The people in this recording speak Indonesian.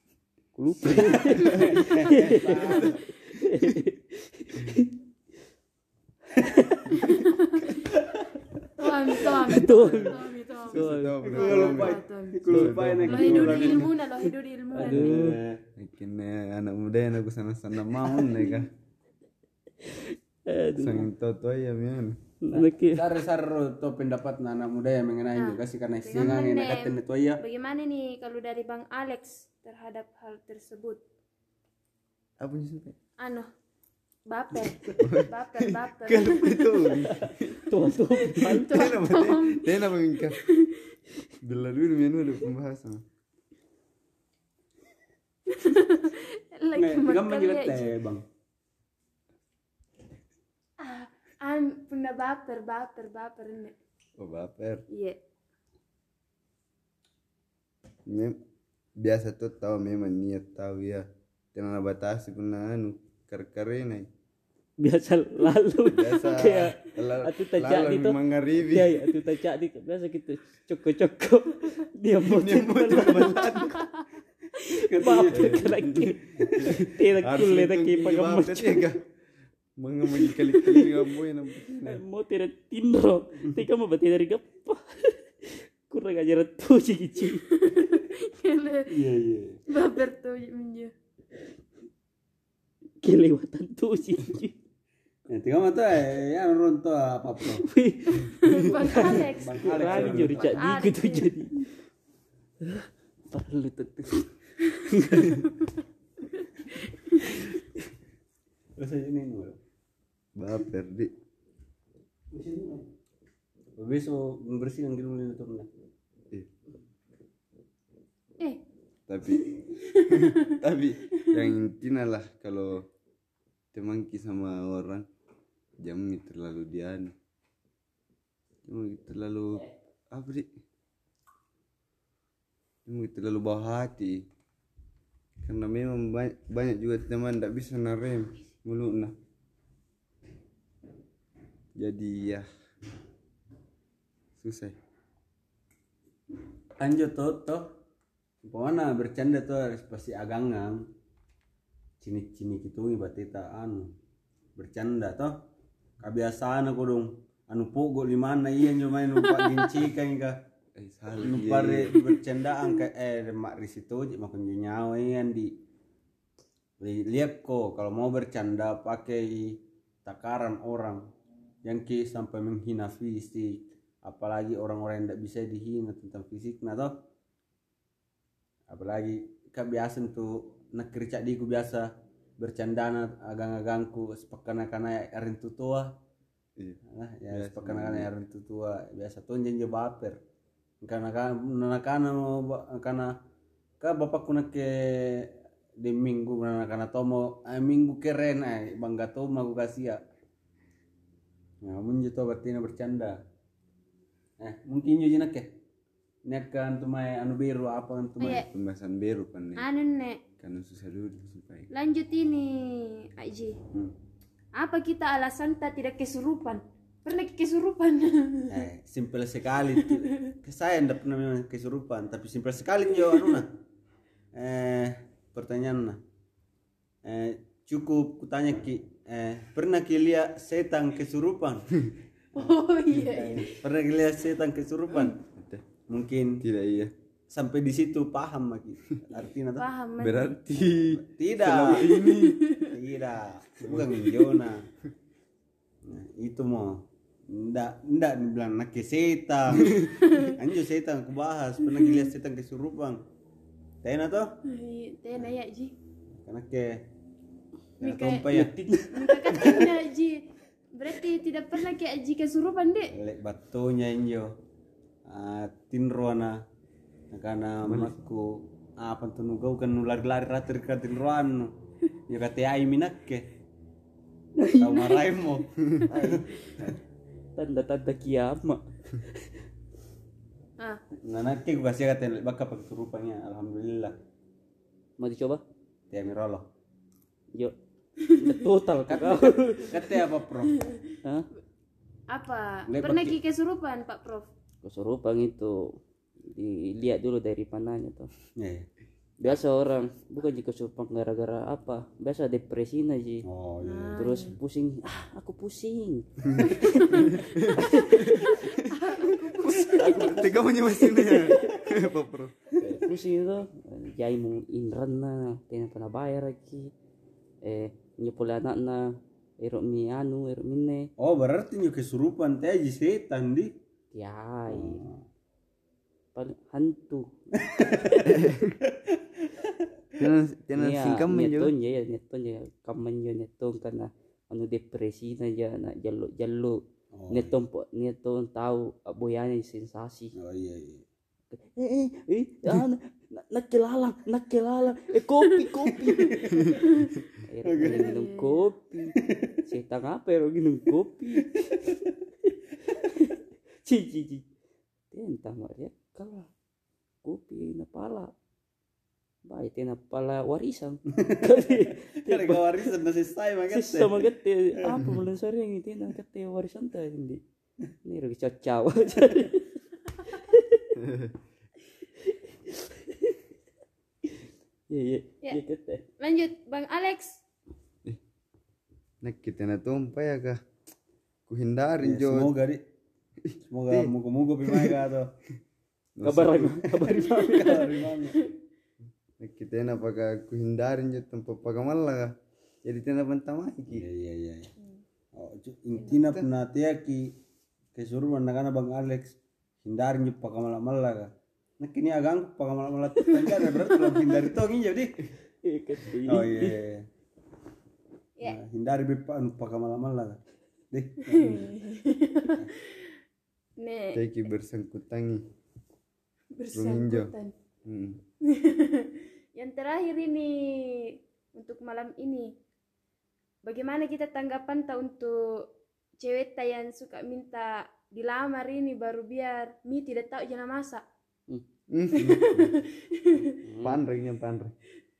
Lupa. Tuam Tahu, Aku tahu, lupa. Lupa ini. Lo hidup di ilmu lo hidup di ilmu Aduh. Kini anak muda yang aku sana sana mau nih kah aduh. Sangin toto ya mian anak ya. Sar sar to pendapat anak muda yang mengenai juga sih karena istilah yang Bagaimana? nekatin itu ya bagaimana nih kalau dari bang Alex terhadap hal tersebut? Apa sih anu baper. Baper baper. Itu? Tuh tuh Tena apa tena apa mingka Bila dulu mian ada pembahasan lagi Nggak, kan makan ya teh bang ah an pernah baper baper baper ini. Oh baper? Iya. Mem biasa tuh tahu memang niat tahu ya jangan batasi pernah anu kar-karena biasa lalu. Biasa. Kayak atu tak jadi tuh mengaribi ya ya itu tak jadi biasa gitu coko coko dia mau baper lagi tidak kulit lagi pakai macam mengemagi kali-kali kamu yang nampak mau tidak tindro. Tika mau berarti dari gapa kurang ajar tuh cici Kele iya iya. Baper tuh menja kelewatan tuh cici ya tinggal mata eh ya ronto apa apa bang Alex. Bang Rani Alex jadi jadi Alex, gitu jadi perlu tuh terus aja ini bro baper di besok membersihkan dulu ini tuh Eh, eh. Tapi tapi yang intinya lah kalau temangki sama orang jangan terlalu dian. Jangan terlalu apa sih? Jangan terlalu bawa hati. Karena memang banyak, banyak juga teman tidak bisa narem. Mulutnya jadi ya susah. Anjo tuh toh Pokoknya bercanda tuh harus pasti agangang. Cini cini gitu berarti tak anu bercanda toh. Kebiasaan aku dong. Anu pogo di mana iya main lupa ginci kan ka. Eh salah lupa iya, re bercandaan ke eh mak risito jadi makan nyawa yang di li- lihat kok kalau mau bercanda pakai takaran orang yang ki sampai menghina fisik apalagi orang-orang yang tidak bisa dihina tentang fisik nah toh apalagi kebiasaan tuh nak kerja diku biasa bercandaan agang-agangku sepekan karena erin tua Iya. Nah, ya sepakan anak orang itu tua biasa tuh janji baper. Karena kan karena ba- karena ka bapak kuna ke di minggu karena karena tomo eh, minggu keren eh bangga tuh mau kasih ya. Nah, mun jito berarti bercanda. Eh, mungkin juga nak ya. Ini akan tuh mai anu biru apa kan tuh mai. Iya. Pembahasan baru kan nih. anu nek Karena susah dulu supaya. lanjut ini Aji Hmm. apa kita alasan tak tidak kesurupan pernah kesurupan Eh, simpel sekali tuh. Saya tidak pernah memang kesurupan, tapi simpel sekali jo anu. Eh, pertanyaan nah. Eh, cukup kutanya ki eh pernah ki lihat setan kesurupan? oh iya iya pernah ki lihat setan kesurupan? Mungkin Tidak iya. sampai di situ paham lagi artinya tuh. paham. Berarti Tidak. Tidak. Bukan Jona. Nah, itu mau ndak ndak dibilang nak ke setan. Anjo setan aku bahas pernah lihat setan kesurupan. Tena toh? Iya, tena ya Ji Karena ke Tompa ya. Muka katanya Ji berarti tidak pernah kayak Ji kesurupan dek Lek batunya injo. Ah, tinroana. Karena makku apa tuh nugau kan nular lari ratir ka tinroan. Ya kate ai minakke. Tahu maraimo. tanda-tanda kiamat ah Nah, nanti gue kasih kata baka pakai kesurupannya. Alhamdulillah. mau dicoba Tiap mirolo. yuk Udah total kau Kata apa, Prof? Hah? apa pernah ki kesurupan Pak Prof kesurupan itu dilihat dulu dari panahnya tuh Ya. ya. biasa orang bukan jika kesurupan gara-gara apa biasa depresi aja Oh, iya. terus pusing ah aku pusing Tiga masih ya. Apa bro? Eh, pusing itu jai mau inrana tidak pernah bayar lagi eh nyepul anaknya erok mi anu erok mine Oh, berarti nyu kesurupan teh aja setan di. tiai. Paling hantu. Jangan jangan Iya, singkam men jo. nyeton ya nyeton ya kamen ya nyeton karena anu depresi aja nak jaluk jaluk Oh, nyeton po nyeton tahu boyanya sensasi. Oh iya iya. eh eh eh ah, nak nak kelalang nak kelalang eh kopi kopi Akhirnya minum kopi. Setan apa ya minum kopi? Cici cici tentang ya kalah kopi na pala. Baik tena pala warisan. Kada ka warisan na selesai magat. Sisa magate apa bulan sering itu na kate warisan ta hindi. Ni rugi cacaw. Iya iya Ya. iya lanjut Bang Alex Nak kita na tumpa ya kah? Ku hindarin Ya, jo. semoga di. Semoga mugo-mugo pimaga to. Kabar kabar Kabar mami. Nak kita na paka ku hindarin jo tempat pagamala kah? Jadi tena bantamai Iya ki. iya iya. Oh, intina pernah ki kesurupan nakana Bang Alex hindari nyu pakamala-mala ka. Nah kini agang pakamala-mala tuh tangga berarti lo hindari to ngi jadi. Iya. Oh iya. Iya. Ya. Nah, hindari bepa anu pakamala-mala ka. Deh. nek Ceki bersangkutangi. bersangkutan Hmm. yang terakhir ini untuk malam ini bagaimana kita tanggapan tak untuk cewek tak yang suka minta dilamar ini baru biar mi tidak tahu jangan masak Hmm. Panrengnya panreng.